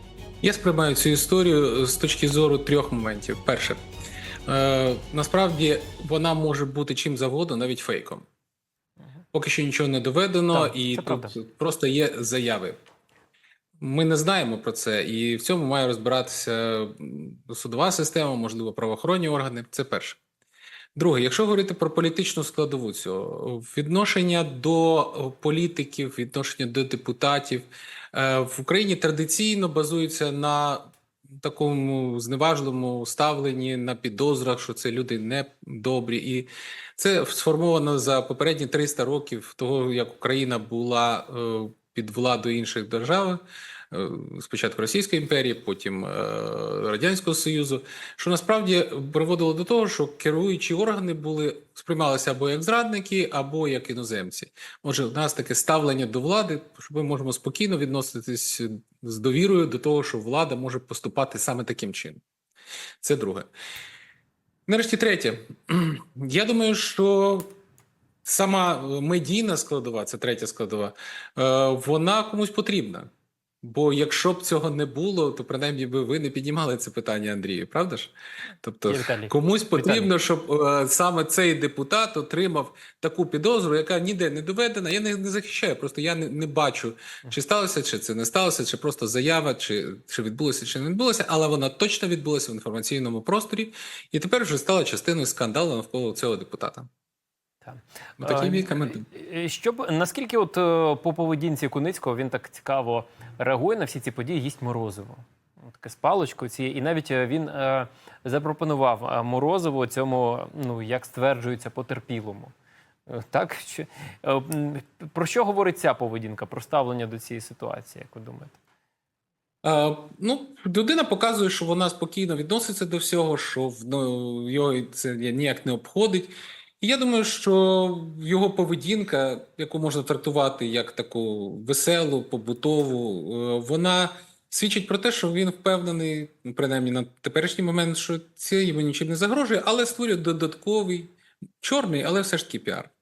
Я сприймаю цю історію з точки зору трьох моментів. Перше, е, насправді вона може бути чим завгодно, навіть фейком. Поки що нічого не доведено, Так, і це правда. тут просто є заяви. Ми не знаємо про це, і в цьому має розбиратися судова система, можливо, правоохоронні органи. Це перше. Друге, якщо говорити про політичну складову цього, відношення до політиків, відношення до депутатів в Україні традиційно базується на такому зневажливому ставленні, на підозрах, що це люди недобрі. І це сформовано за попередні 300 років того, як Україна була е, під владою інших держав. Е, Спочатку Російської імперії, потім е, Радянського Союзу, що насправді приводило до того, що керуючі органи були сприймалися або як зрадники, або як іноземці. Отже, в нас таке ставлення до влади, що ми можемо спокійно відноситись з довірою до того, що влада може поступати саме таким чином. Це друге. Нарешті, третє. Я думаю, що сама медійна складова, це третя складова, е, вона комусь потрібна. Бо якщо б цього не було, то принаймні би ви не піднімали це питання Андрію, правда ж? Тобто Віталій. комусь потрібно, щоб е, саме цей депутат отримав таку підозру, яка ніде не доведена. Я не, не захищаю, просто я не, не бачу, чи сталося, чи це не сталося, чи просто заява, чи, чи відбулося, чи не відбулося, але вона точно відбулася в інформаційному просторі, і тепер вже стала частиною скандалу навколо цього депутата. Так. Такі Е, мій е, Щоб наскільки, от е, по поведінці Куницького він так цікаво реагує на всі ці події, їсть морозиво. Таке з паличкою цією. І навіть е, він е, запропонував е, морозиво цьому, ну як стверджується, потерпілому. Е, Так що е, про що говорить ця поведінка? Про ставлення до цієї ситуації, як ви думаєте? А, ну, людина показує, що вона спокійно відноситься до всього, що ну, його це ніяк не обходить. І я думаю, що його поведінка, яку можна трактувати як таку веселу, побутову, е, вона свідчить про те, що він впевнений, ну, принаймні на теперішній момент, що це йому нічим не загрожує, але створює додатковий чорний, але все ж таки піар.